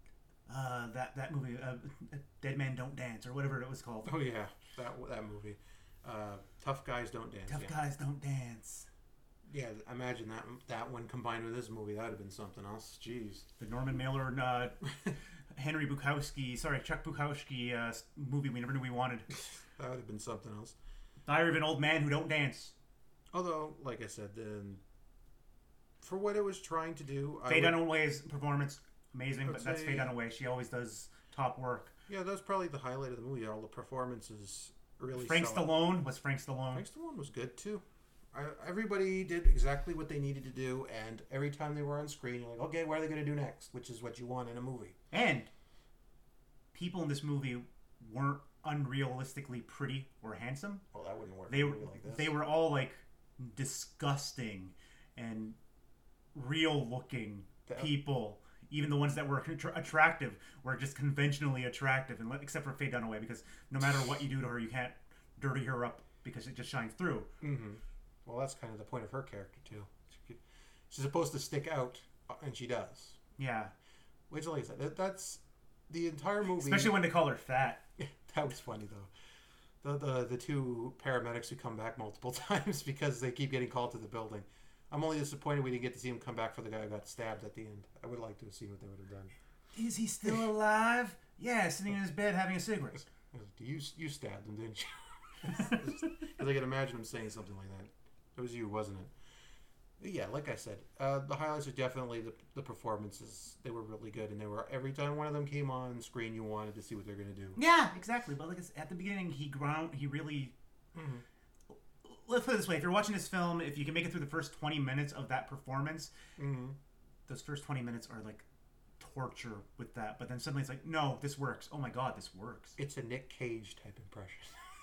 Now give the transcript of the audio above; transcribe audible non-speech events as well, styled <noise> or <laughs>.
uh, that that movie, uh, Dead Man Don't Dance, or whatever it was called. Oh yeah, that that movie. Uh, Tough guys don't dance. Tough yeah. guys don't dance. Yeah, imagine that that one combined with this movie, that would have been something else. Jeez. The Norman Mailer, and, uh, <laughs> Henry Bukowski, sorry, Chuck Bukowski uh, s- movie we never knew we wanted. That would have been something else. Diary of an Old Man Who Don't Dance. Although, like I said, then for what it was trying to do, I Faye would- Dunaway's performance amazing, I'd but that's say- Faye Dunaway. She always does top work. yeah, that was probably the highlight of the movie. All the performances really. Frank sell it. Stallone was Frank Stallone. Frank Stallone was good too. I, everybody did exactly what they needed to do, and every time they were on screen, you're like, okay, what are they going to do next? Which is what you want in a movie. And people in this movie weren't unrealistically pretty or handsome. Well, that wouldn't work. They in a were movie like this. they were all like disgusting and real looking That- people. Even the ones that were attra- attractive were just conventionally attractive, and except for Faye Dunaway, because no matter what you do to her, you can't dirty her up because it just shines through. Well, that's kind of the point of her character too. She- She's supposed to stick out, uh, and she does. Yeah, Which, like I said, that, that's the entire movie. especially when they call her fat. <laughs> that was funny though. The, the the two paramedics who come back multiple <laughs> times because they keep getting called to the building. I'm only disappointed we didn't get to see him come back for the guy who got stabbed at the end. I would like to have seen what they would have done. Is he still alive? Yeah, sitting in his bed having a cigarette. You you stabbed him, didn't you? <laughs> Because I can imagine him saying something like that. It was you, wasn't it? But yeah, like I said, uh, the highlights are definitely the, the performances. They were really good, and they were every time one of them came on screen, you wanted to see what they're going to do. Yeah, exactly. But like I said, at the beginning, he ground he really. Let's put it this way: if you're watching this film, if you can make it through the first 20 minutes of that performance, those first 20 minutes are like torture with that. But then suddenly it's like, no, this works. Oh my god, this works. It's a Nick Cage type impression. <laughs>